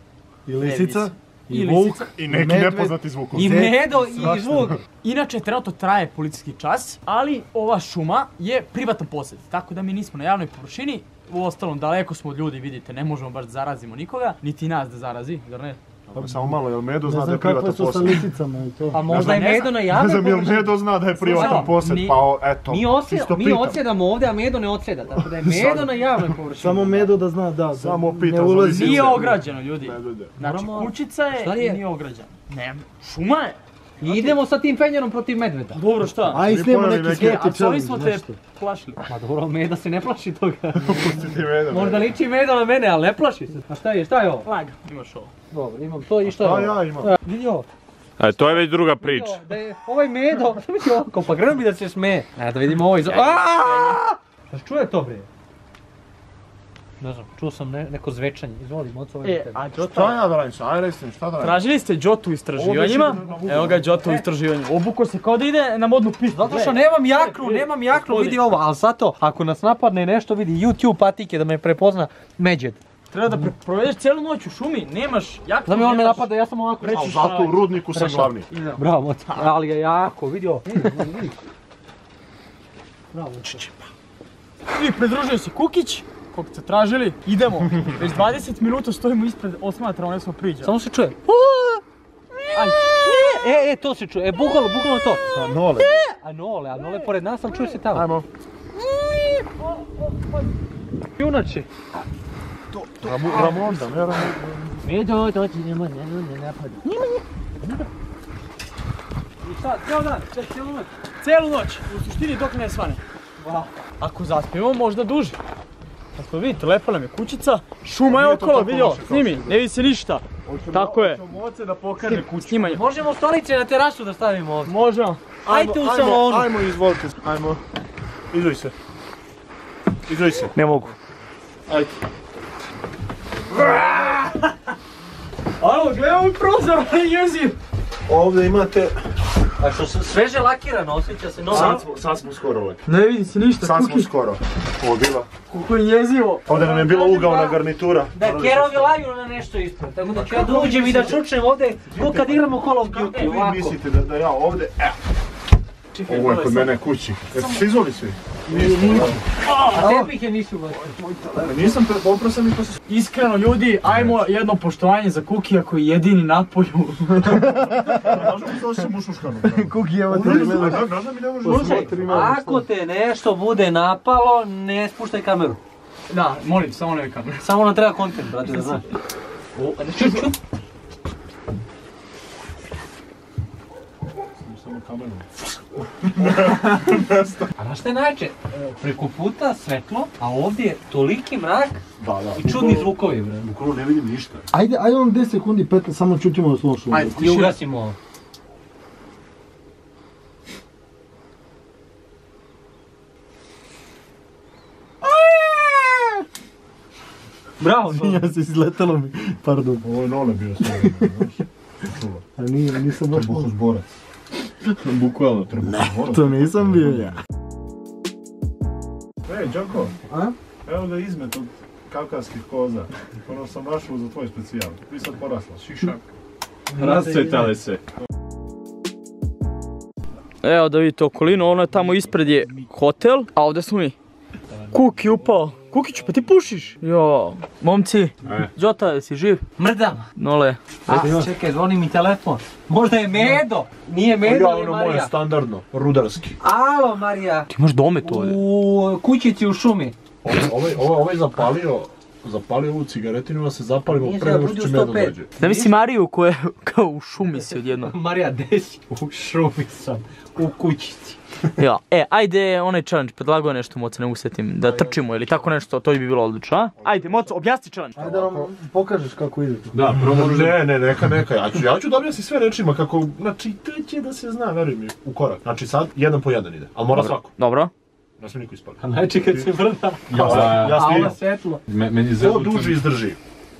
I lisica. I, I lisica. I neki Medved. nepoznati zvukovi. I medo i zvuk. Inače, trenutno traje policijski čas, ali ova šuma je privatan posjed, tako da mi nismo na javnoj površini. U ostalom, daleko smo od ljudi, vidite, ne možemo baš da zarazimo nikoga, niti nas da zarazi, zar ne? Samo malo, jel Medo Ne zna da je znam kako privatan je to sa posjed? lisicama i to. A možda je ne Medo znam. na Ne znam, jel. Medo zna da je privatan posjed, pa eto. Mi, osjeda, čisto mi pitam. odsjedamo ovdje, a Medo ne odsjeda, tako da je Medo na javnoj površini. Samo Medo da zna, da. Samo ne pitam za ulazi. Nije ograđeno, ljudi. Znači, kućica je Šta i je? nije ograđena. Ne, šuma je. I idemo sa tim fenjerom protiv medveda. Dobro, šta? Mi snijemo pojeli neki E, smeti a ovim smo te plašili. Ma dobro, Medo se ne plaši toga. Pusti ti Medo. Možda liči Medo na mene, ali ne plaši se. A šta je, šta je ovo? Laga, imaš ovo. Dobro, imam to i šta je A ovo? ja imam. E, Vidi ovo. A to je već druga priča. Da je ovaj Medo, šta mi ti ovako, pa grbi da se smeje. E, da vidimo ovo iz... Aaaa! Pa čuje to bre? Ne znam, čuo sam ne, neko zvečanje. Izvoli, moco ovaj E, tebi. a Šta Jota, ja da radim sa Aj recimo, šta da radim? tražili ste Jotu u istraživanjima. Evo ga Jota u istraživanju. Obuko se kao da ide na modnu pistu. Zato što nemam jaknu, nemam jaknu, vidi ovo, ali zato, ako nas napadne nešto, vidi YouTube patike da me prepozna međed. Treba da provedeš cijelu noć u šumi, nemaš jaknu, Znam je on me napada, ja sam ovako A zato u rudniku sam glavni. Bravo, moc. ali je jako, vidi ovo. Vidi, vidi, vidi. Bravo, moc. I pridružio se Kukić, kog ste tražili. Idemo. Već 20 minuta stojimo ispred, osmatramo, ne smo priđa. Samo se čuje. Aj, E, e, to se čuje, e, bukvalno, bukvalno to. A nole. A nole, a nole pored nas, ali čuje se tamo. Ajmo. Junači. Ramu, Ramonda, ne Ramonda. Medo, dođi, nemoj, ne, ne napada. I sad, cijel dan, cijelu noć. Cijelu noć, u suštini dok ne svane. Ako zaspijemo, možda duže. Kako vidite, lepa nam je kućica, šuma je okolo, tako vidio, snimi, ne vidi se ništa. Tako je. Moce da pokaže kuću. Snimanje. Možemo stolice na terasu da stavimo ovdje. Možemo. Ajde u Ajmo, salonu. Ajmo, izvolite. Ajmo. Izuj se. Izuj se. Ne mogu. Ajde. Alo, gledaj ovaj prozor, jeziv. Ovdje imate... A što se sveže lakirano, osjeća se novo. Sad smo, sad smo skoro ovaj. Ne vidi se ništa, Sad smo skoro. Ovo je bila. koliko je jezivo. Ovdje nam je bila ugaona garnitura. Da kerovi laju na nešto ispred, tako da ću ja da uđem i da čučnem ovdje, ko kad igramo Call of Duty, Vi ovako. mislite da, da ja ovdje... Evo. Ovo je kod mene kući. Jeste se izvoli svi? A tepih je nisu baš. Nisam, popro sam i pa se... Iskreno ljudi, ajmo jedno poštovanje za Kukija koji je jedini napolju. Možda mi to se mušuškano. Kuki, evo te Ne gleda. znam, ne znam mi ne možeš Slušaj, ako te nešto bude napalo, ne spuštaj kameru. Da, molim, samo ne kameru. Samo nam treba kontent, brate, da znaš. Čut, čut. Samo kameru. A znaš šta je najče? E, Preko puta svetlo, a ovdje je toliki mrak Da, da. i čudni zvukovi, bre. Bukvalno ne vidim ništa. Ajde, ajde vam 10 sekundi, 15, samo čutimo da slušamo. Ajde. I ugasimo ovo. Bravo, Ja se izletalo mi, pardon. Ovo je nole bio sve. A nije, nisam baš Trbuhos borac. Bukvalno trbuhos borac. To nisam bio ja. Ej, Đoko. A? Evo da izmet od kavkazskih koza. Ono sam našao za tvoj specijal. Ti sad porasla. Šišak. Rascvetale se. Evo da vidite okolinu, ono je tamo ispred je hotel, a ovdje smo mi. Kuki upao. Kukiću, pa ti pušiš? Jo, momci, E. Jota, jesi živ? Mrdam. Nole. A, čekaj, zvoni mi telefon. Možda je Medo. Nije Medo, ali je Marija. standardno, rudarski. Alo, Marija. Ti imaš domet ovdje. U kućici u šumi. Ovaj, ovaj zapalio, zapalio ovu cigaretinu, da se zapalimo pre nego što će medo 105. dođe. Zamisli Mariju koja je kao u šumi si odjedno. Marija, desi? U šumi sam. U kućici. Ja, e, ajde onaj challenge, predlagao nešto Moca, ne usetim, da trčimo ili tako nešto, to bi bilo odlično, a? Ajde, Moca, objasni challenge. Ajde da nam pokažeš kako ide to. Da, prvo Ne, ne, neka, neka, ja ću, ja ću da objasnim sve rečima kako, znači, to će da se zna, veruj mi, u korak. Znači sad, jedan po jedan ide, ali mora svako, Dobro. Ne smije niko ispali. A najče kad se vrda. Ja, ja, svetlo. Me, meni je Ko zelo duže izdrži?